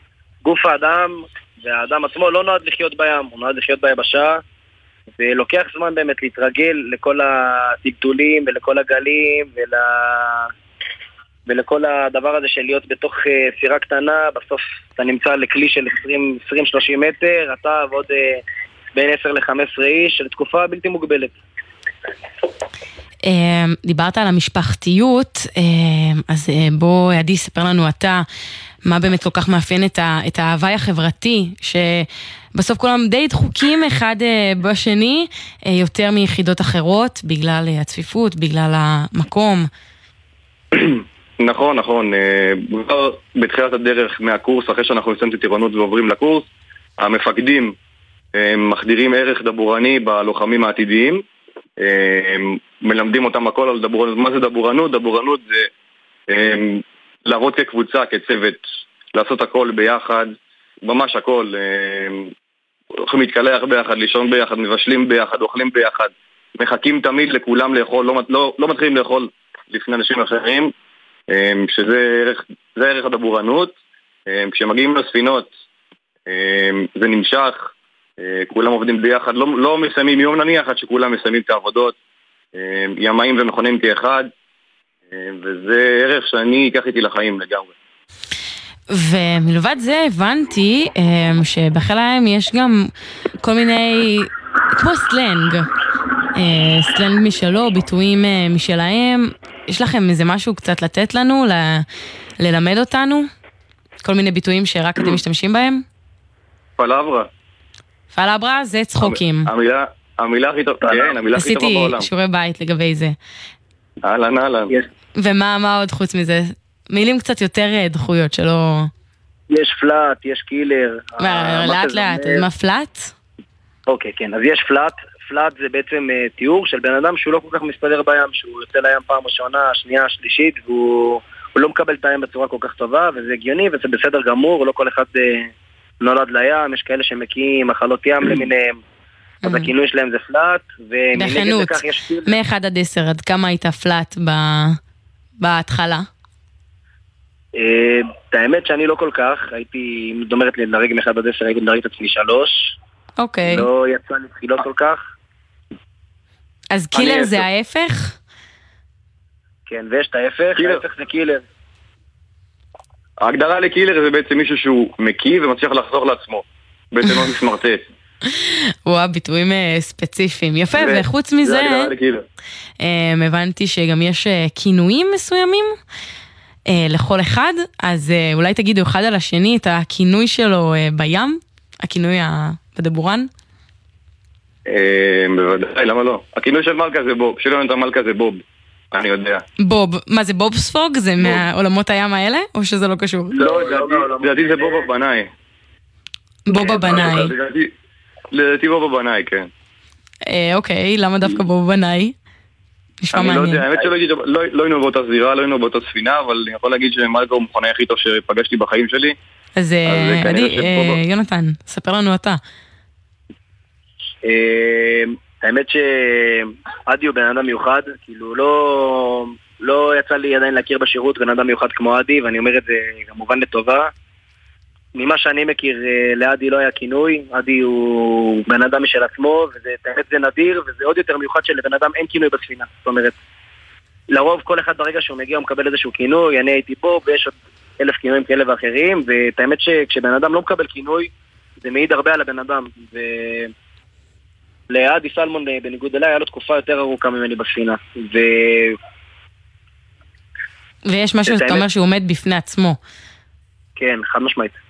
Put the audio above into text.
גוף האדם, והאדם עצמו לא נועד לחיות בים, הוא נועד לחיות ביבשה, ולוקח זמן באמת להתרגל לכל הטלטולים ולכל הגלים ול... ולכל הדבר הזה של להיות בתוך אה, סירה קטנה, בסוף אתה נמצא לכלי של 20-30 מטר, אתה ועוד אה, בין 10 ל-15 איש, לתקופה בלתי מוגבלת. אה, דיברת על המשפחתיות, אה, אז אה, בוא, עדי, ספר לנו אתה, מה באמת כל כך מאפיין את, ה, את ההוואי החברתי, שבסוף כולם די דחוקים אחד בשני, יותר מיחידות אחרות, בגלל הצפיפות, בגלל המקום. נכון, נכון. אה, בתחילת הדרך מהקורס, אחרי שאנחנו מסיימים את הטירונות ועוברים לקורס, המפקדים אה, מחדירים ערך דבורני בלוחמים העתידיים, אה, מלמדים אותם הכל על דבורנות. מה זה דבורנות? דבורנות זה לעבוד כקבוצה, כצוות, לעשות הכל ביחד, ממש הכל. הולכים להתקלח ביחד, לישון ביחד, מבשלים ביחד, אוכלים ביחד, מחכים תמיד לכולם לאכול, לא, לא, לא מתחילים לאכול לפני אנשים אחרים, שזה ערך, זה ערך הדבורנות. אה, כשמגיעים לספינות אה, זה נמשך, אה, כולם עובדים ביחד, לא, לא מסיימים יום נניח עד שכולם מסיימים את העבודות, אה, ימאים ומכונים כאחד, אה, וזה ערך שאני אקח איתי לחיים לגמרי. ומלבד זה הבנתי שבחיל הים יש גם כל מיני, כמו סלנג, uh, סלנג משלו, ביטויים uh, משלהם. יש לכם איזה משהו קצת לתת לנו, ל- ללמד אותנו? כל מיני ביטויים שרק אתם משתמשים בהם? פלברה. פלאברה זה צחוקים. המילה, המילה הכי טובה, כן, המילה הכי טובה עשיתי בעולם. שיעורי בית לגבי זה. אהלן אהלן. ומה מה עוד חוץ מזה? מילים קצת יותר אה, דחויות שלא... יש פלאט, יש קילר. אה, מה לאט לאט, מה פלאט? אוקיי, כן, אז יש פלאט. פלאט זה בעצם אה, תיאור של בן אדם שהוא לא כל כך מסתדר בים, שהוא יוצא לים פעם ראשונה, שנייה, שלישית, והוא הוא לא מקבל את הים בצורה כל כך טובה, וזה הגיוני וזה בסדר גמור, לא כל אחד אה, נולד לים, יש כאלה שמקיאים מחלות ים למיניהם, אז הכינוי שלהם זה פלאט, ומנגד בכנות, לכך יש קילר. מ-1 עד 10, עד כמה היית פלאט ב- בהתחלה? אה, את האמת שאני לא כל כך, הייתי, אם את אומרת לי לדרג מ-1 עד 10, הייתי מדרג את עצמי 3. אוקיי. לא יצא לי תחילות כל כך. אז קילר זה. ההפך? כן, ויש את ההפך, ההפך זה קילר. ההגדרה לקילר זה בעצם מישהו שהוא מקיא ומצליח לחזור לעצמו. בעצם לא מסמרטט. וואו, ביטויים אה, ספציפיים. יפה, וחוץ זה מזה. אה, הבנתי שגם יש אה, כינויים מסוימים לכל אחד, אז אולי תגידו אחד על השני את הכינוי שלו בים, הכינוי בדבורן. אה, בוודאי, למה לא? הכינוי של מלכה זה בוב, של יונתן מלכה זה בוב. אני יודע. בוב, מה זה בוב ספוג? זה מעולמות הים האלה? או שזה לא קשור? לא, לדעתי- לדעתי זה בוב הבנאי. בוב הבנאי. לדעתי- בוב הבנאי, כן. אה, אוקיי, למה דווקא בוב בנאי? נשמע אני לא מעניין. יודע, האמת שלא הייתי- לא לא היינו באותה זירה, לא היינו באותה ספינה, אבל אני יכול להגיד שמלכה הוא המכונאי הכי טוב שפגשתי בחיים שלי. אז אה, עדי. יונתן, ספר לנו אתה. אה, האמת שעדי הוא בן אדם מיוחד, כאילו לא, לא יצא לי עדיין להכיר בשירות בן אדם מיוחד כמו עדי, ואני אומר את זה כמובן לטובה. ממה שאני מכיר, אה, לעדי לא היה כינוי, עדי הוא בן אדם משל עצמו, ובאמת זה נדיר, וזה עוד יותר מיוחד שלבן אדם אין כינוי בספינה. זאת אומרת, לרוב כל אחד ברגע שהוא מגיע הוא מקבל איזשהו כינוי, אני הייתי פה, ויש עוד אלף כינויים כאלה ואחרים, ואת האמת שכשבן אדם לא מקבל כינוי, זה מעיד הרבה על הבן אדם. ו... לעדי סלמון, אה, בניגוד אליי, היה לו תקופה יותר ארוכה ממני בספינה. ו... ויש משהו את שאתה אומר שהוא עומד בפני עצמו. כן, חד משמעית.